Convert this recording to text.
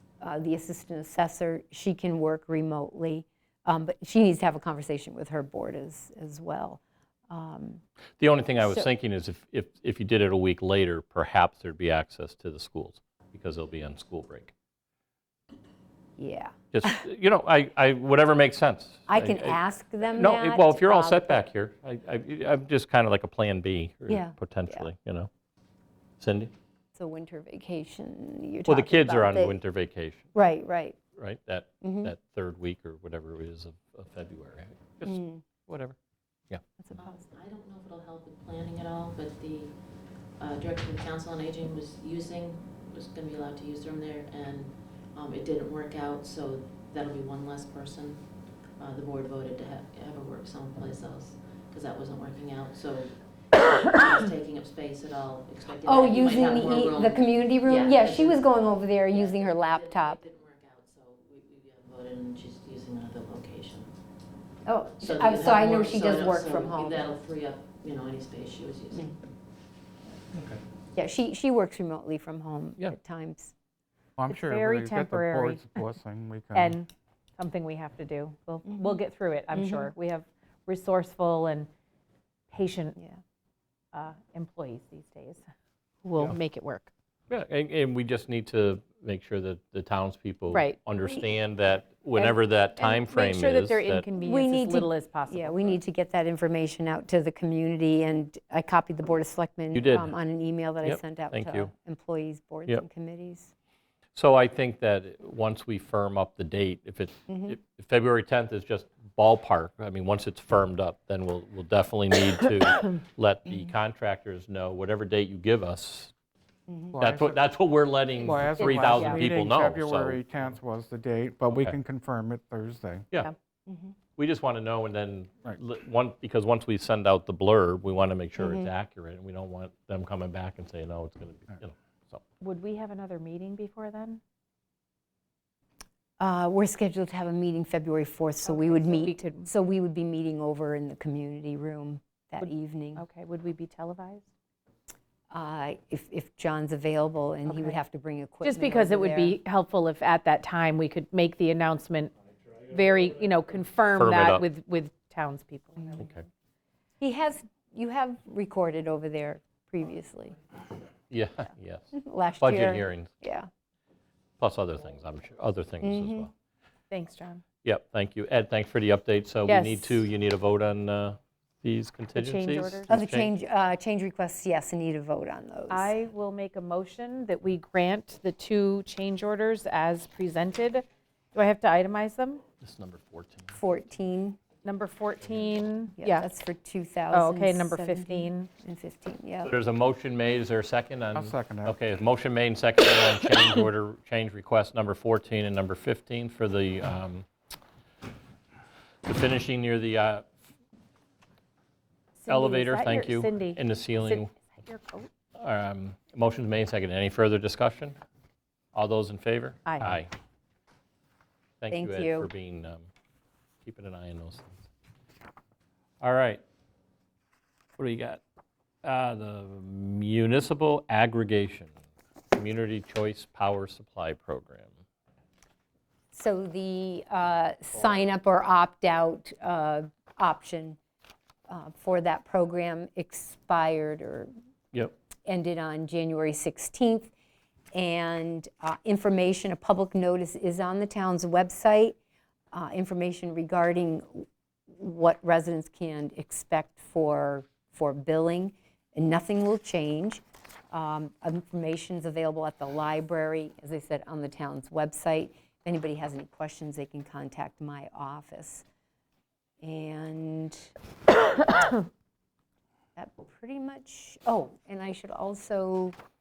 uh, the assistant assessor, she can work remotely, um, but she needs to have a conversation with her board as, as well. the only thing I was so- thinking is if, if, if you did it a week later, perhaps there'd be access to the schools because they'll be on school break. Yeah. Just, you know, I, I, whatever makes sense. I can ask them No, that, well, if you're all um, set back here, I, I, I'm just kind of like a plan B or Yeah, yeah. potentially, you know? Cindy? So winter vacation, you're talking Well, the kids are about on the- Mm-hmm. winter vacation, Right, right. right? That, that third week or whatever it is of of February. Just Mm. whatever. That's a positive. I don't know if it'll help with planning at all, but the uh, Director of Council on Aging was using, was going to be allowed to use the room there, and um, it didn't work out, so that'll be one less person. Uh, The board voted to have, have her work someplace else, because that wasn't working out, so she was taking up space at all, expecting Oh, that you might using have more the, room. e- the community room? Yeah. Yeah, she was going over there using her laptop. It didn't work out, so we, we voted, and she's using another location. Oh, So I- you'll so I have know more- she so I does know- work so from home. That'll free up, you know, any space she was using. Yeah, she, she works remotely from home Yeah. at times. I'm It's sure very we get the temporary. board's blessing, we can. and something we have to do. We'll, we'll get through it, I'm sure. We have resourceful and patient Yeah. uh, employees these days who will make it work. Yeah, and, and we just need to make sure that the townspeople Right. understand that whenever that time frame is. Make sure that they're We inconvenienced need as to- little as possible. Yeah, we need to get that information out to the community, and I copied the Board of Selectmen. You did. um, On an email that I Yep, sent out thank to you. employees, boards, Yep. and committees. So I think that once we firm up the date, if it, Mm-hmm. if if February 10th is just ballpark, I mean, once it's firmed up, then we'll, we'll definitely need to let the Mm-hmm. contractors know, whatever date you give us, Well, that's I- what, that's what we're letting well, as of last 3,000 meeting, people know. So February 10th was the date, but we Okay. can confirm it Thursday. Yeah. We just want to know and then, Right. l- one, because once we send out the blurb, we want to make sure it's accurate and we don't want them coming back and saying, no, it's going to be, you know, so. Would we have another meeting before then? Uh, We're scheduled to have a meeting February 4th, so we would so we meet, could- so we would be meeting over in the community room that evening. Okay, would we be televised? uh, if, if John's available, and he would Okay. have to bring equipment. Just because it over would there. be helpful if at that time we could make the announcement very, you know, Firm confirm it that up. with, with townspeople. Okay. He has, you have recorded over there previously, Yeah, yes. last year. Budget hearings, Yeah. plus other things, I'm sure, other things as well. Thanks, John. Yep, thank you. Ed, thanks for the update. So we need Yes. to, you need a vote on uh, these contingencies? orders? Oh, These the change, uh, change requests, yes, I need a vote on those. I will make a motion that we grant the two change orders as presented. Do I have to itemize them? This is number 14. 14, Number 14, yeah, yeah. that's for Oh, okay, number 2017 15. and 15, yeah. There's a motion made, is there a second on? I'll second that. Okay, a motion made and seconded on change order, change request number 14 and number 15 for the, um, the finishing near the uh, Cindy, is elevator, that thank your- you. Cindy. In the Cin- ceiling. Is that your coat? Um, Motion's made, and seconded. Any further discussion? All those in favor? Aye. Aye. Thank you, Thank Ed, you. for being, um, keeping an eye on those things. All right. What do we got? Uh, The Municipal Aggregation Community Choice Power Supply Program. So the uh, sign-up or opt-out uh, option uh, for that program expired or Yep. ended on January 16th. And uh, information, a public notice is on the town's website, uh, information regarding what residents can expect for, for billing, and nothing will change. Um, Information's available at the library, as I said, on the town's website. If anybody has any questions, they can contact my office. And that pretty much, oh, and I should also